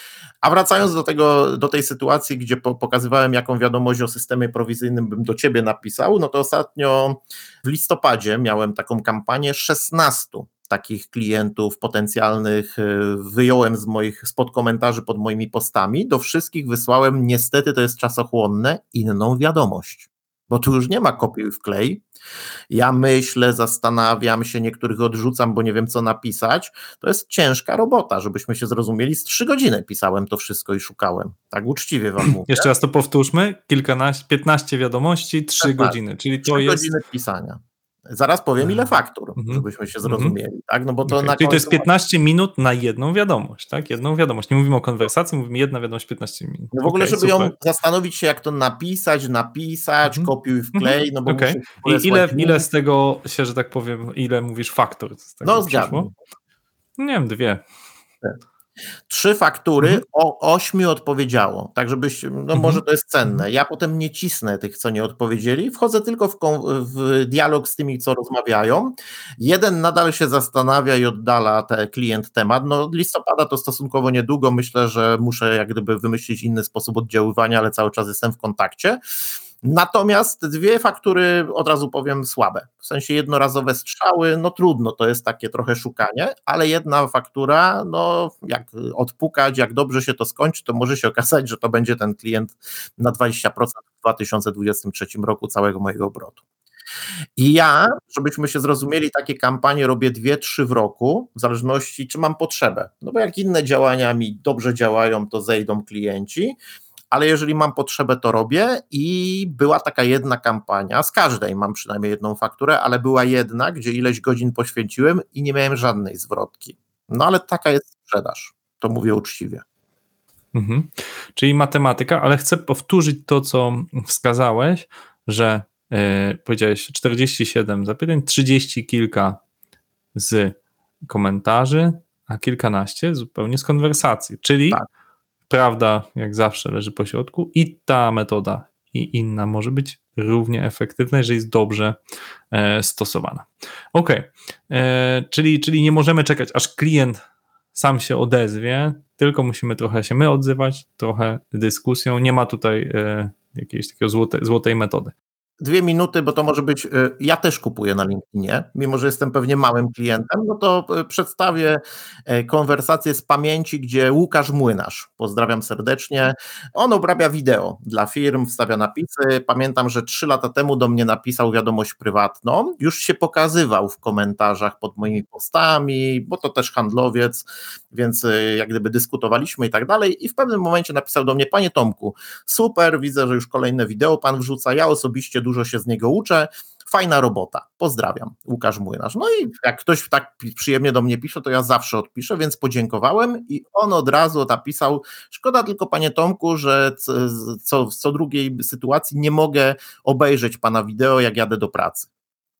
A wracając do, tego, do tej sytuacji, gdzie po, pokazywałem, jaką wiadomość o systemie prowizyjnym bym do ciebie napisał, no to ostatnio w listopadzie miałem taką kampanię 16 takich klientów potencjalnych y, wyjąłem z moich spod komentarzy pod moimi postami. Do wszystkich wysłałem, niestety to jest czasochłonne, inną wiadomość bo tu już nie ma kopiuj wklej. Ja myślę, zastanawiam się, niektórych odrzucam, bo nie wiem, co napisać. To jest ciężka robota, żebyśmy się zrozumieli. Z trzy godziny pisałem to wszystko i szukałem. Tak uczciwie wam mówię. Jeszcze raz to powtórzmy. Kilkanaście, 15 wiadomości, trzy tak, godziny. Czyli to 3 jest... godziny pisania. Zaraz powiem, ile faktur, mhm. żebyśmy się mhm. zrozumieli. Tak? No bo to okay. na Czyli to jest 15 minut na jedną wiadomość, tak? Jedną wiadomość. Nie mówimy o konwersacji, mówimy jedna wiadomość 15 minut. No w ogóle, okay, żeby super. ją zastanowić się, jak to napisać, napisać, mhm. kopiuj, wklej, no bo okay. I ile, ile z tego się, że tak powiem, ile mówisz faktur? no zgadnij. Nie wiem, dwie. Trzy faktury, mhm. o ośmiu odpowiedziało. Tak, żebyś, no mhm. może to jest cenne. Ja potem nie cisnę tych, co nie odpowiedzieli. Wchodzę tylko w, w, dialog z tymi, co rozmawiają. Jeden nadal się zastanawia i oddala te, klient temat. No, listopada to stosunkowo niedługo. Myślę, że muszę jak gdyby wymyślić inny sposób oddziaływania, ale cały czas jestem w kontakcie. Natomiast dwie faktury, od razu powiem, słabe. W sensie jednorazowe strzały, no trudno, to jest takie trochę szukanie, ale jedna faktura, no jak odpukać, jak dobrze się to skończy, to może się okazać, że to będzie ten klient na 20% w 2023 roku całego mojego obrotu. I ja, żebyśmy się zrozumieli, takie kampanie robię dwie, trzy w roku, w zależności, czy mam potrzebę. No bo jak inne działania mi dobrze działają, to zejdą klienci ale jeżeli mam potrzebę, to robię. I była taka jedna kampania, z każdej mam przynajmniej jedną fakturę, ale była jedna, gdzie ileś godzin poświęciłem i nie miałem żadnej zwrotki. No ale taka jest sprzedaż, to mówię uczciwie. Mhm. Czyli matematyka, ale chcę powtórzyć to, co wskazałeś, że e, powiedziałeś 47 zapytań, 30 kilka z komentarzy, a kilkanaście zupełnie z konwersacji, czyli Tak. Prawda jak zawsze leży po środku i ta metoda i inna może być równie efektywna, jeżeli jest dobrze e, stosowana. Ok, e, czyli, czyli nie możemy czekać, aż klient sam się odezwie, tylko musimy trochę się my odzywać, trochę dyskusją. Nie ma tutaj e, jakiejś takiej złote, złotej metody. Dwie minuty, bo to może być, y, ja też kupuję na LinkedInie, mimo że jestem pewnie małym klientem, no to y, przedstawię e, konwersację z pamięci, gdzie Łukasz Młynarz, pozdrawiam serdecznie, on obrabia wideo dla firm, wstawia napisy, pamiętam, że trzy lata temu do mnie napisał wiadomość prywatną, już się pokazywał w komentarzach pod moimi postami, bo to też handlowiec, więc jak gdyby dyskutowaliśmy i tak dalej. I w pewnym momencie napisał do mnie, panie Tomku, super, widzę, że już kolejne wideo pan wrzuca, ja osobiście dużo się z niego uczę, fajna robota, pozdrawiam, Łukasz Młynarz. No i jak ktoś tak przyjemnie do mnie pisze, to ja zawsze odpiszę, więc podziękowałem i on od razu napisał, szkoda tylko panie Tomku, że co, co, drugiej sytuacji nie mogę obejrzeć pana wideo, jak jadę do pracy.